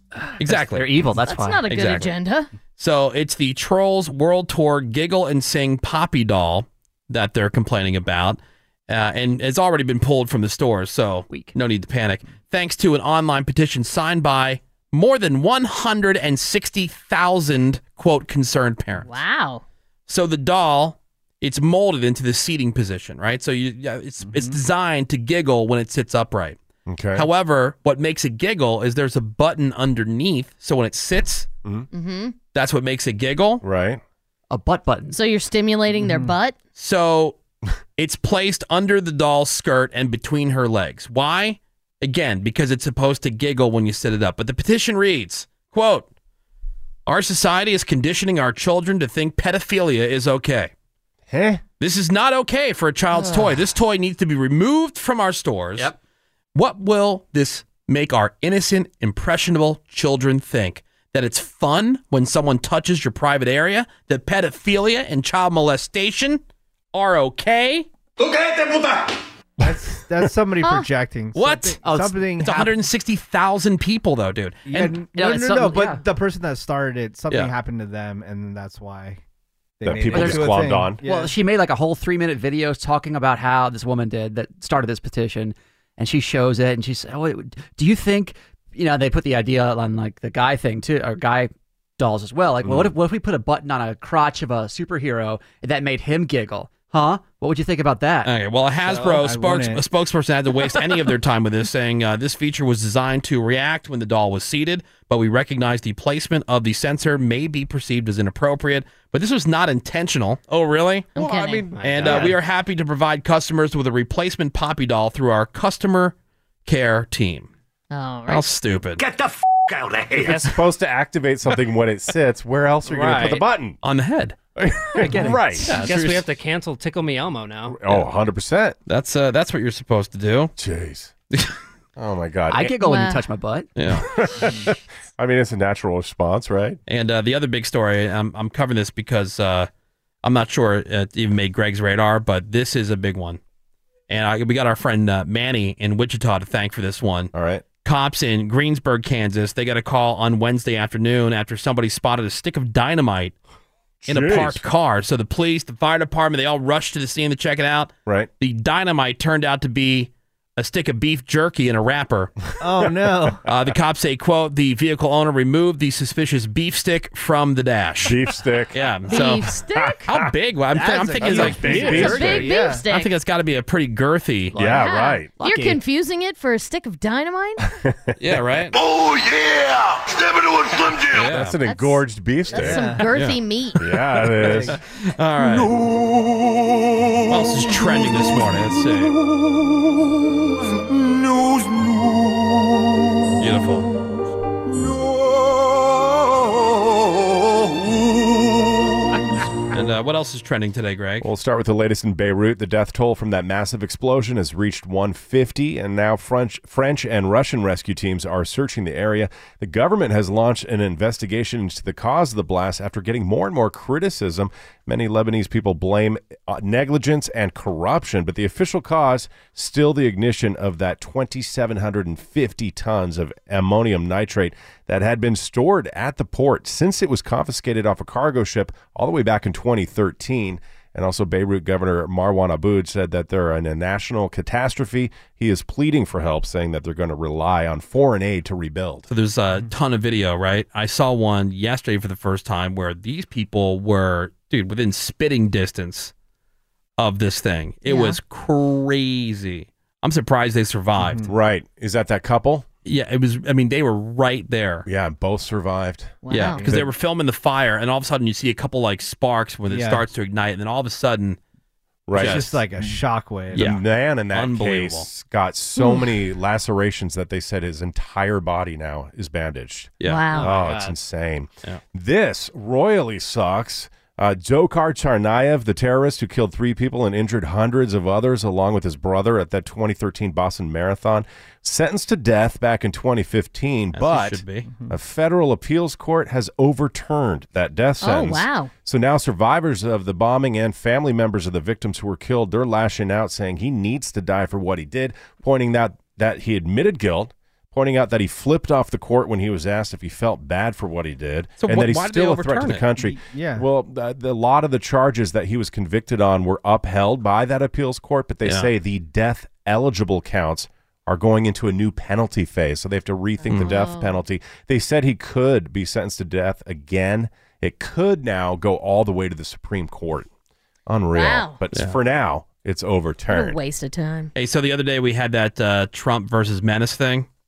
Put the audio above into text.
Exactly. They're evil. Oh. That's not a good agenda. So it's the Trolls World Tour Giggle and Sing Poppy Doll that they're complaining about. Uh, and it's already been pulled from the stores, so no need to panic. Thanks to an online petition signed by more than 160,000 quote concerned parents. Wow. So the doll, it's molded into the seating position, right? So you, yeah, it's it's designed to giggle when it sits upright. Okay. However, what makes it giggle is there's a button underneath, so when it sits, hmm that's what makes it giggle. Right. A butt button. So you're stimulating their Mm. butt. So it's placed under the doll's skirt and between her legs. Why? Again, because it's supposed to giggle when you sit it up. But the petition reads, quote, our society is conditioning our children to think pedophilia is okay. Huh? This is not okay for a child's Ugh. toy. This toy needs to be removed from our stores. Yep. What will this make our innocent, impressionable children think? That it's fun when someone touches your private area? That pedophilia and child molestation are okay? That's that's somebody Huh? projecting. What? Something- Oh, it's- something it's hap- 160,000 people, though, dude. Yeah, n- no, no, no, but the person that started it, something Yeah. happened to them, and that's why they That made people it just into a glommed thing. on. Yeah. Well, she made like a whole three minute video talking about how this woman did that started this petition, and she shows it, and she said, "Oh, it- do you think you know?" They put the idea on like the guy thing too, or guy dolls as well. Like, well, Mm. what if what if we put a button on a crotch of a superhero that made him giggle? Huh? What would you think about that? Okay, well, a So, I Hasbro spokes- a wouldn't. spokesperson had to waste any of their time with this, saying uh, this feature was designed to react when the doll was seated, but we recognize the placement of the sensor may be perceived as inappropriate, but this was not intentional. Oh, really? Well, I kidding. mean- and uh, we are happy to provide customers with a replacement Poppy doll through our customer care team. All How stupid. Get the f out of here. It's supposed to activate something when it sits. Where else are you going to put the Right. button? On the head. right. I guess we have to cancel Tickle Me Elmo now. Oh, 100%. That's uh, that's what you're supposed to do. Jeez. Oh my god. I giggle when you Wow. touch my butt. Yeah. I mean, it's a natural response, right? And uh, the other big story, I'm, I'm covering this because uh, I'm not sure it even made Greg's radar, but this is a big one. And I, we got our friend uh, Manny in Wichita to thank for this one. All right. Cops in Greensburg, Kansas, they got a call on Wednesday afternoon after somebody spotted a stick of dynamite in a Jeez. parked car. So the police, the fire department, they all rushed to the scene to check it out. Right. The dynamite turned out to be a stick of beef jerky in a wrapper. Oh no. Uh, the cops say, "quote The vehicle owner removed the suspicious beef stick from the dash. Beef stick. yeah. so Beef stick? How big? Well, I'm, thi- That's I'm a thinking huge like beef It's a stick. big beef Yeah. stick. I think it's got to be a pretty girthy. yeah. Right. You're confusing it for a stick of dynamite? yeah. Right. Oh yeah! Step into a slim jim. That's an engorged beef stick. That's some girthy Yeah. meat. Yeah, it is. All right. What else is trending this morning? Let's see. Beautiful. And uh, what What else is trending today, Greg? We'll start with the latest in Beirut. The death toll from that massive explosion has reached 150, and now French, French and Russian rescue teams are searching the area. The government has launched an investigation into the cause of the blast after getting more and more criticism. Many Lebanese people blame uh, negligence and corruption, but the official cause still the ignition of that 2,750 tons of ammonium nitrate that had been stored at the port since it was confiscated off a cargo ship all the way back in 2013. And also, Beirut Governor Marwan Aboud said that they're in a national catastrophe. He is pleading for help, saying that they're going to rely on foreign aid to rebuild. So there's a Mm-hmm. ton of video, right? I saw one yesterday for the first time where these people were, dude, within spitting distance of this thing. It Yeah. was crazy. I'm surprised they survived. Mm-hmm. Right. Is that that couple? Yeah, it was. I mean, they were right there. Yeah, both survived. Yeah, Wow. because they were filming the fire, and all of a sudden you see a couple like sparks when it Yeah. starts to ignite, and then all of a sudden, Right. It's just like a shockwave. The man in that Unbelievable. case got so Oof. many lacerations that they said his entire body now is bandaged. Yeah. Oh, Wow. it's God. insane. This royally sucks. Uh, Djokhar Tsarnaev, the terrorist who killed three people and injured hundreds of others, along with his brother at that 2013 Boston Marathon, sentenced to death back in 2015. he but should be. a federal appeals court has overturned that death Oh, sentence. wow. So now survivors of the bombing and family members of the victims who were killed, they're lashing out saying he needs to die for what he did, pointing out that he admitted guilt, pointing out that he flipped off the court when he was asked if he felt bad for what he did, So and wh- that he's why did they still a threat to overturn the it? country. Yeah. Well, the, the, a lot of the charges that he was convicted on were upheld by that appeals court, but they Yeah. say the death eligible counts are going into a new penalty phase. So they have to rethink the Oh. death penalty. They said he could be sentenced to death again. It could now go all the way to the Supreme Court. Unreal. Wow. But Yeah. for now, it's What overturned. a waste of time. hey, so the other day we had that uh, Trump versus Menace thing.